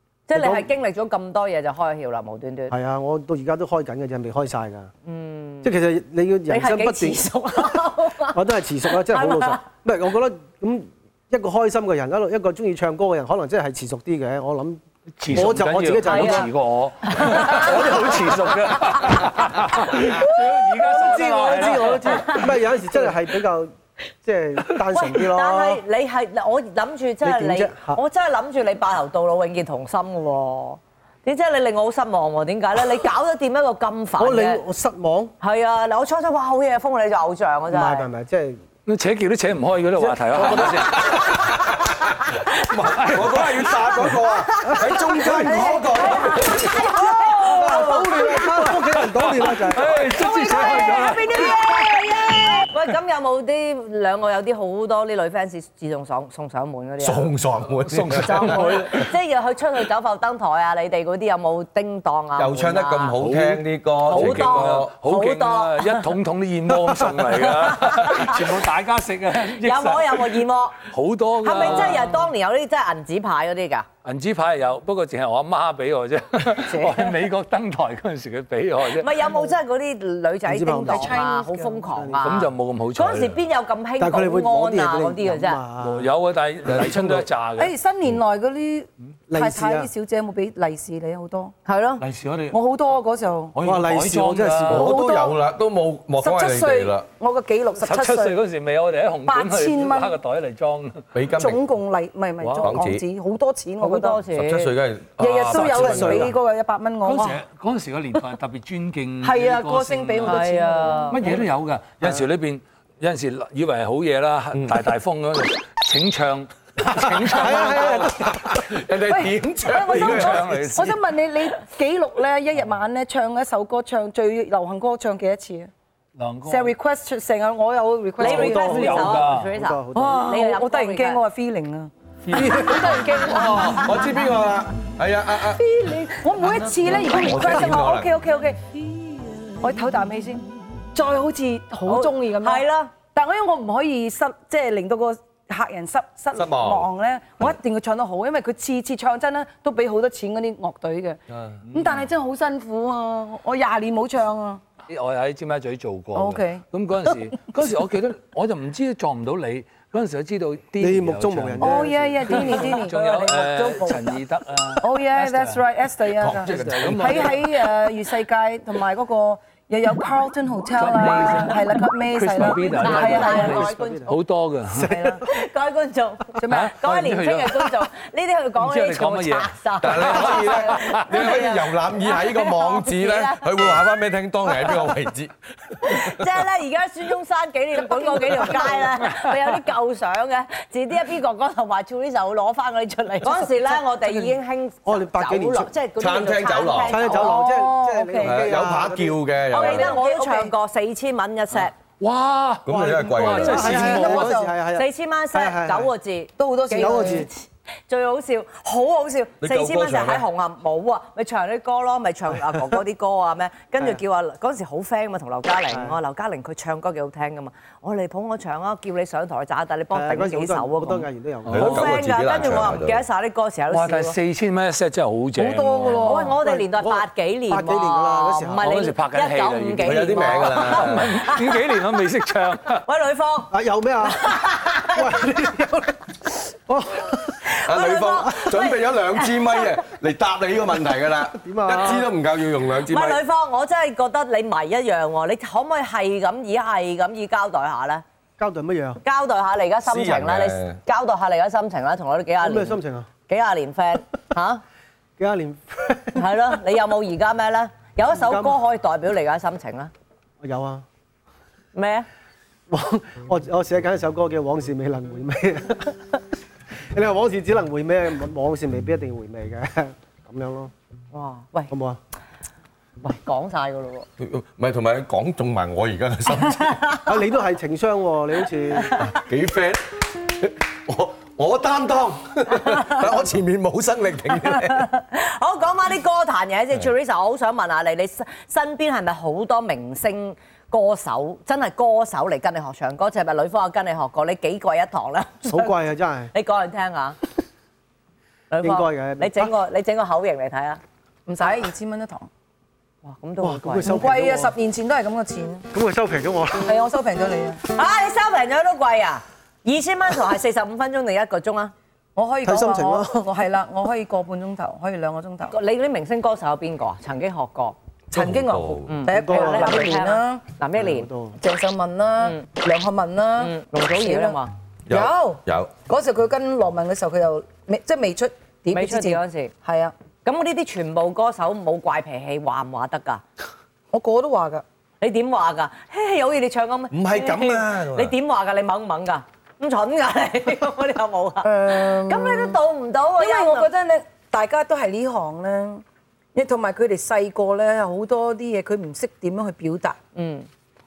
即係你你講係經歷咗咁多嘢就開竅啦，無端端。係啊，我到而家都開緊嘅啫，未開晒㗎。嗯，即係其實你嘅你人係生不斷幾。遲熟啊？我都係持續啦，真係好老係實嘛。唔係，我覺得咁一個開心嘅人，一路一個中意唱歌嘅人，可能真係持續啲嘅。我諗我就我自己就係係咁啊持遲過 我，我都好遲熟㗎。而家 知我都知我都知。唔係有陣時真係係比較即係單純啲但咯係。你係我諗住真係你你點啫嚇，我真係諗住你白頭到老永結同心嘅喎。點知你令我好失望喎？點解 咧？你搞得掂一個咁煩我嘅令，我失望，唔係啊！嗱，我初初話好嘢，封你做偶像啊真係唔係。係，即係你扯橋都扯唔開嗰啲話題啊，係咪先？ 我嗰日要殺嗰個啊，喺中間唔開個。搗亂啦，屋企人搗亂啦就係。唉，卒之扯開咗啦。喂，咁有冇啲兩個有啲好多啲女 fans 自動送送上門嗰啲啊？送上門，送上 即係要去出去走浮登台啊！你哋嗰啲有冇叮當啊？又唱得咁好聽啲歌，好真係勁啊哦多好勁啊！一桶桶啲燕窩咁送嚟 㗎，全部大家食啊！有冇有 冇二魔？好多㗎。係咪真係又當年有啲真係銀紙牌嗰啲㗎？銀紙牌有，不過淨係我阿媽 俾我啫。我喺美國登台嗰陣時，佢俾我啫唔。係有冇真係嗰啲女仔叮當銀紙牌啊？好好瘋狂啊！咁就冇咁好彩啦。嗰陣時邊有咁但係佢哋會興保攞啲安啊嗰嘢俾啲嘅你飲啫？啊。有啊，但係黎春都一紮嘅。誒哎新年來嗰啲利太是啊太啲小姐有冇俾利是你啊好多？係咯，黎氏我哋我好多嗰時候，我哇利是我真係啊試過我都有啦，都冇莫講十係七你哋歲啦。，我個記錄十十七七歲歲，嗰陣時未，我哋喺紅館八去千蚊拉個袋嚟裝。美金總共利唔係唔係總哇港港紙好多錢，我好覺得多。十七歲時。梗係日日都有人歲俾嗰個一百蚊我，嗰陣哇時嗰陣時個年代特別尊敬。係啊，歌星俾好多係錢我。啊，乜嘢都有㗎，有陣時裏邊有陣時以為係好嘢啦，大大風嗰度請唱，請唱係啊係啊，人哋點唱我你想都唱我嚟我想問你，你記錄咧一日晚咧唱一首歌，唱最流行歌唱幾多次啊？狼哥成日 request 成日我有 request，你好多好 request 呢有首啊㗎 Teresa 好多好多哇！你又有我我突然 request 驚我話 feeling 啊，我知邊個啦，係啊啊啊！我每一次咧如果 request 我 OK OK OK，我唞啖氣先，再好似好中意咁樣。係啦，但我因為我唔可以失，即係令到個客人失失失望望咧，我一定要唱得好，因為佢次次唱真咧都俾好多錢嗰啲樂隊嘅。咁但係真係好辛苦啊！我廿年冇唱啊。我喺尖沙咀做過嘅。 OK 咁嗰陣時，嗰陣時我記得我就唔知撞唔到你，嗰陣時我知道啲你目中無人哦啫。 yeah yeah Dini Dini，仲有誒陳義德啊， Oh yeah that's right Esther 啊，喺喺誒月世界同埋嗰個又有 Carlton Hotel 啦，係啦 Club Maze 係啦，係啊哎係啊，好多㗎。係啦，各位觀眾做咩啊？各位年青嘅觀眾，呢啲佢講嗰啲全部唔知你講乜嘢拆晒。但係你可以咧，你可以遊覽以下呢個網址咧，佢會話翻俾你聽當年喺邊個位置。 即係咧，而家孫中山紀念館嗰幾條街 咧，佢有啲舊相嘅，自啲一邊哥哥同埋 Teresa 會攞翻嗰啲出嚟。嗰陣時咧，我哋已經興哦你百幾年出酒樓即係嗰啲餐廳叫做酒樓餐廳走廊即係即係你係啊有扒叫嘅，我有記得我都唱過四千蚊一 set，哇！咁你真係貴啊哇真係係羨係慕啊嗰時係係四係。千蚊一係係 set 係九個字，都好多錢九個字，最好笑，好好笑！你四舊千蚊歌就唱咩喺紅磡冇啊，咪唱啲歌咯，咪唱阿哥哥啲歌啊咩，跟住叫阿嗰陣時好 friend 嘛，同劉嘉玲，我話劉嘉玲佢唱歌幾好聽噶嘛，我嚟捧我唱啊，叫你上台炸，但你幫我頂係嗰時幾好首多啊好多藝咁。員都有係好咯嘅。九個 friend 字幾難㗎，跟住我話唔唱啊都記得晒啲歌詞，有哇！啲但係笑喎。四千蚊一 set 真係好正，好多㗎咯喂，我哋年代喂我八幾年喎，八幾年㗎啦嗰時候唔係我你嗰時拍緊戲一九啦五已經幾佢有啲名㗎年喎。啦。五幾年我未識唱， 喂，呂方。啊有咩 啊？喂，你有哦阿女方準備咗兩支咪啊，嚟答你呢個問題㗎啦。點啊一支都唔夠，要用兩支唔係咪女。方，我真係覺得你迷一樣喎，你可唔可以係咁以係咁以交代下咧？交代乜嘢啊？交代下你而家心情啦，私人你嘅交代下你而家心情啦，同我哋幾廿咩年心情啊？幾廿年 friend 嚇，幾多年？ 係咯，你有冇而家咩咧？有一首歌可以代表你而家心情啦，我有啊。 咩啊？往我我寫緊一首歌叫《往事未能回味》， 你話往事只能回味，往事未必一定要回味嘅，咁樣咯，哇！喂好唔好啊？喂，講晒㗎咯唔係，同埋講中埋我而家嘅心情，啊，你都係情商喎，你好似幾 friend。我我擔當，但我前面冇生力挺嘅。喎。好，講翻啲歌壇嘢先。Teresa，我好想問下你，你身身邊係咪好多明星歌手，真係歌手嚟跟你學唱歌，就係咪女方有跟你學過？你幾貴一堂啦？好貴啊，真係。你講嚟聽下。女方應該嘅你整個你整個口型嚟睇啊！唔使二千蚊一堂，哇，咁都哇好咁佢貴。收唔平咗貴啊！我，十年前都係咁嘅錢，咁佢收平咗我啦。係啊我收平咗你啊！啊！你收平咗都貴啊！二千蚊堂係四十五分鐘定一個鐘啊？我可以講睇心情話咯我我係啦，我可以個半鐘頭，可以兩個鐘頭。你啲明星歌手有邊個啊？曾經學過。曾經我嗯第一個好多啊林憶蓮 à? 啦，嗱咩年？多鄭秀文啦，梁漢文啦，容嗯祖兒啊啦嘛。有有嗰時佢跟羅文嘅時候，佢又未即係未出碟未出之前碟嗰時，係啊，咁呢啲全部歌手冇怪脾氣，話唔話得㗎？我個個都話㗎。你點話㗎？嘿，好似你唱咁。唔係咁啊嘿你點話㗎？你猛唔猛㗎？咁蠢㗎 你？我哋有冇啊？咁你都到唔到啊？因為我覺得咧，大家都係呢行咧，亦同埋佢哋細個咧好多啲嘢，佢唔識點樣去表達。嗯，